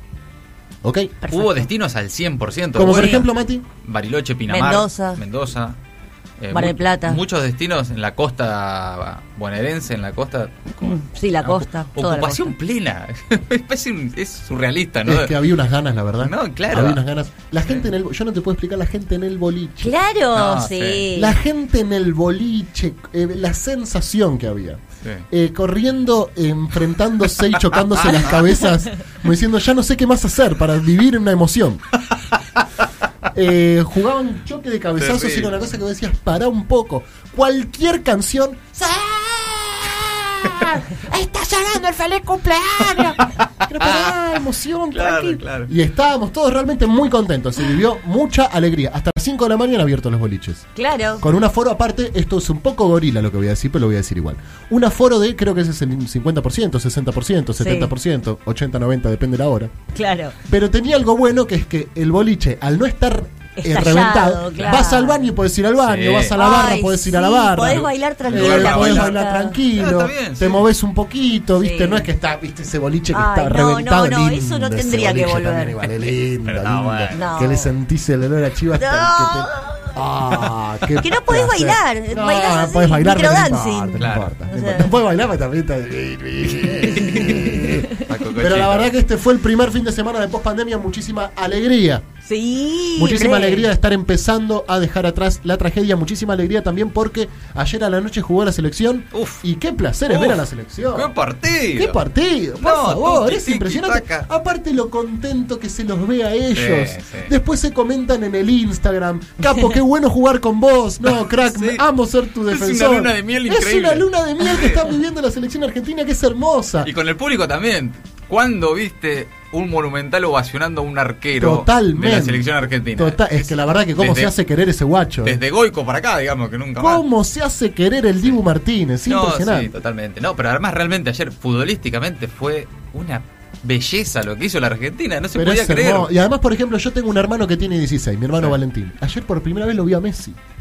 ¿Ok? Perfecto. Hubo destinos al 100%. Como por Bueno, ejemplo, Mati. Bariloche, Pinamar. Mendoza. Mendoza. eh, Mar del mu- Plata. Muchos destinos en la costa bonaerense, en la costa. Mm, Sí, la costa. Ocu- toda la Ocupación costa. plena. es, parece un- es surrealista, ¿no? Es que había unas ganas, la verdad. No, claro. Había unas ganas. La gente en el. bo- Yo no te puedo explicar la gente en el boliche. Claro, No, sí. sí. La gente en el boliche, eh, la sensación que había. Sí. Eh, corriendo, enfrentándose y chocándose las cabezas, como diciendo, ya no sé qué más hacer para vivir una emoción. Eh, jugaban choque de cabezazos y era una cosa que vos decías, pará un poco. Cualquier canción... "¡Sar! ¡Está llegando el feliz cumpleaños! Pero pará, emoción, Claro, tranqui. claro. Y estábamos todos realmente muy contentos. Se vivió mucha alegría. Hasta las 5 de la mañana abiertos los boliches. Claro. Con un aforo aparte, esto es un poco gorila lo que voy a decir, pero lo voy a decir igual. Un aforo de, creo que ese es el 50%, 60%, 70%, 80, 90, depende de la hora. Claro. Pero tenía algo bueno que es que el boliche, al no estar eh, Estallado, reventado, claro. vas al baño y puedes ir al baño, Sí. vas a la barra, Ay, puedes ir a la sí, barra. podés bailar tranquilo en la podés pileta. bailar tranquilo, Ah, está bien, te sí. moves un poquito, viste, Sí. no es que está, viste, ese boliche que Ay, está no, reventado. no, no, lindo, eso no ese tendría que boliche volver. también, igual, es lindo, Pero no, lindo, bueno. No. Que le sentís el olor a chiva hasta que te- Ah, qué Que no podés placer. bailar, No, bailas no así, podés bailar, pero no microdancing. importa, no Claro. importa, no O sea- importa. No podés bailar, pero también está- Paco Pero la Cochito. verdad que este fue el primer fin de semana de post pandemia, muchísima alegría. Sí. Muchísima re. alegría de estar empezando a dejar atrás la tragedia. Muchísima alegría también porque ayer a la noche jugó la selección. Uf. Y qué placer es Uf. ver a la selección. ¡Qué partido! ¡Qué partido! Por No, favor, tuqui, es tiqui, impresionante. taca. Aparte lo contento que se los ve a ellos. sí. Después se comentan en el Instagram. Capo, qué bueno jugar con vos. No, crack, Sí. amo ser tu Es una defensor. luna de miel Es una increíble. luna de miel que está viviendo la selección argentina, que es hermosa. Y con el público también. ¿Cuándo viste un monumental ovacionando a un arquero Totalmente. de la selección argentina? Total- es que la verdad que cómo desde- se hace querer ese guacho. eh. Desde Goico para acá, digamos, que nunca más. ¿Cómo se hace querer el Dibu Martínez? No, Impresionante. sí, totalmente. No, pero además realmente ayer futbolísticamente fue una belleza lo que hizo la Argentina, no se Pero podía es creer. hermoso. Y además, por ejemplo, yo tengo un hermano que tiene 16, mi hermano Sí. Valentín. Ayer por primera vez lo vi a Messi.